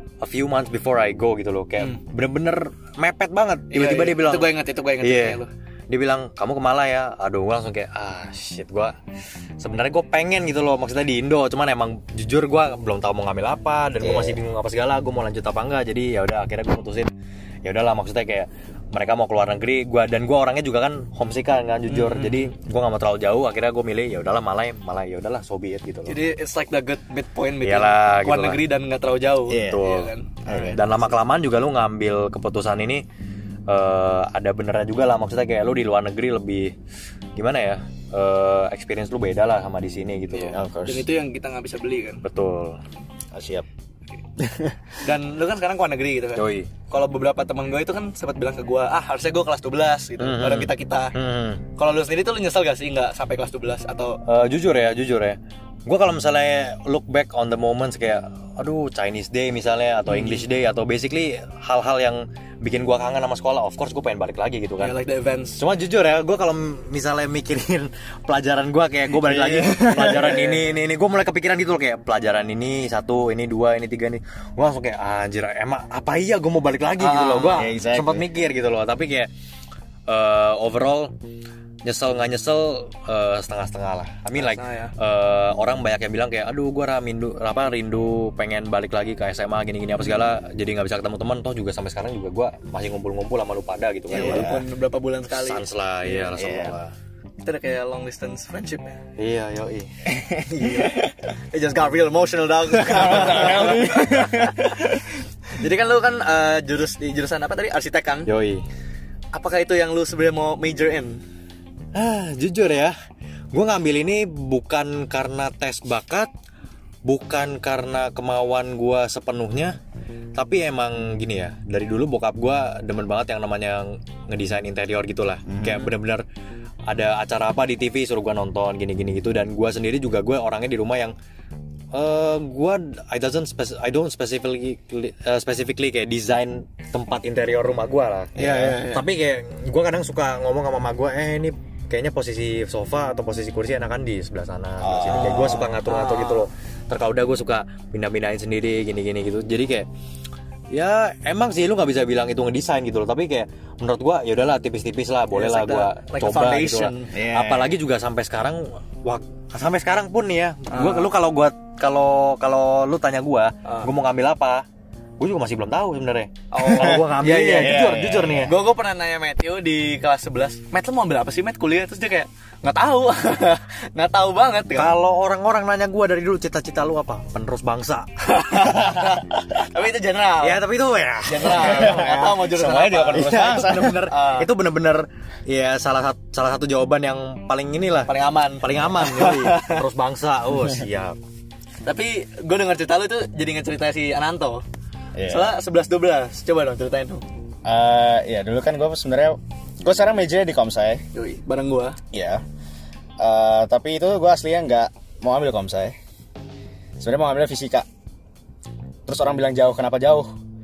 a few months before I go gitu loh, kayak bener-bener mepet banget. Tiba-tiba dia Hmm. Iya, bilang Itu gue ingat, itu gue ingat. Iya. kayak lu. Dia bilang kamu kemana ya? Aduh, gue langsung kayak ah shit gue. Sebenarnya gue pengen gitu loh maksudnya di Indo, cuman emang jujur gue belum tahu mau ngambil apa dan gue Iya. masih bingung apa segala. Gue mau lanjut apa enggak? Jadi ya udah akhirnya gue mutusin. Ya udahlah maksudnya kayak mereka mau keluar negeri, gua dan gue orangnya juga kan homesick-an kan jujur. Mm-hmm. Jadi gue nggak mau terlalu jauh. Akhirnya gue milih ya udahlah Malai, Malai ya udahlah so be it gitu loh. Jadi it's like the good midpoint between Iyalah, keluar gitu lah. negeri dan nggak terlalu jauh. Iya. Betul. Iya kan? Dan lama kelamaan juga lu ngambil keputusan ini eh, ada benernya juga lah maksudnya kayak lu di luar negeri lebih gimana ya? eh, experience lu beda lah sama di sini gitu loh. Yeah, Iya, of course. Dan itu yang kita nggak bisa beli kan. Betul. Ah, siap. Dan lu kan sekarang keluar negeri gitu kan. Yoi. Kalau beberapa teman gue itu kan sempat bilang ke gue, ah harusnya gue kelas 12 gitu. Mhm. Baru kita kita. Hmm. Kalau lu sendiri tuh lu nyesel gak sih nggak sampai kelas 12 atau Eh, jujur ya, jujur ya. Gue kalau misalnya look back on the moments kayak aduh Chinese Day misalnya Hmm. atau English Day atau basically hal-hal yang bikin gua kangen sama sekolah, of course gue pengen balik lagi Iya, gitu kan. ya, like the events? Cuma jujur ya, gue kalau misalnya mikirin pelajaran gue kayak gue balik lagi pelajaran ini ini ini gue mulai kepikiran gitu loh kayak pelajaran ini satu ini dua ini tiga ini gue langsung kayak anjir emang apa iya gue mau balik lagi gitu loh gue yeah, exactly. sempat mikir gitu loh tapi kayak eh, overall nyesel nggak nyesel eh, setengah-setengah lah. I mean like Setengah eh, orang banyak yang bilang kayak aduh gue rindu apa rindu pengen balik lagi ke SMA gini-gini apa segala jadi nggak bisa ketemu teman toh juga sampai sekarang juga gue masih ngumpul-ngumpul sama lu pada gitu kan. Ya, Walaupun walaupun beberapa bulan sekali. Sans lah, iya langsung Iya. lah. Kita udah kayak long distance friendship ya. Iya, yoi. It just got real emotional dog. Jadi kan lu kan eh, jurus di jurusan apa tadi arsitek kan? Yoi. Apakah itu yang lu sebenarnya mau major in? Ah, jujur ya, gue ngambil ini bukan karena tes bakat, bukan karena kemauan gue sepenuhnya, tapi emang gini ya, dari dulu bokap gue demen banget yang namanya ngedesain interior gitulah, kayak bener-bener ada acara apa di TV suruh gue nonton gini-gini gitu, dan gue sendiri juga gue orangnya di rumah yang eh gua I doesn't spec- I don't specifically eh, specifically kayak desain tempat interior rumah gua lah. Tapi kayak gua kadang suka ngomong sama mama gua, eh ini kayaknya posisi sofa atau posisi kursi enakan di sebelah sana. sebelah sini." Kayak gua suka ngatur-ngatur gitu loh. Terkauda gua suka pindah-pindahin sendiri gini-gini gitu. Jadi kayak ya emang sih lu nggak bisa bilang itu ngedesain gitu loh tapi kayak menurut gua ya udahlah tipis-tipis lah boleh lah like the- gua like the coba gitu lah. foundation. Iya. apalagi juga sampai sekarang wak, sampai sekarang pun nih ya gua lu kalau gua kalau kalau lu tanya gua gua mau ngambil apa gua juga masih belum tahu sebenarnya kalau Oh, gua ngambil Iya, iya, ya, iya, jujur iya. jujur nih ya Gue gue pernah nanya Matthew di kelas 11 Matt lu mau ambil apa sih Matt kuliah Terus dia kayak nggak tahu nggak tahu banget kan kalau orang-orang nanya gua dari dulu cita-cita lu apa penerus bangsa Tapi itu general ya tapi itu ya General Nggak tahu mau jurusan Semuanya apa juga penerus Iya, itu bener-bener Ah. itu bener-bener ya salah satu salah satu jawaban yang paling inilah Paling aman paling aman yoi. terus bangsa oh siap Tapi gue denger cerita lu tuh jadi inget cerita si Ananto Iya. Soalnya 11-12 Coba dong ceritain dong Eh, ya dulu kan gue sebenarnya gue sekarang majornya di komsai. Yoi, bareng gue Ya. Eh, tapi itu gue aslinya nggak mau ambil komsai. Sebenarnya mau ambil fisika. Terus orang bilang jauh, kenapa jauh?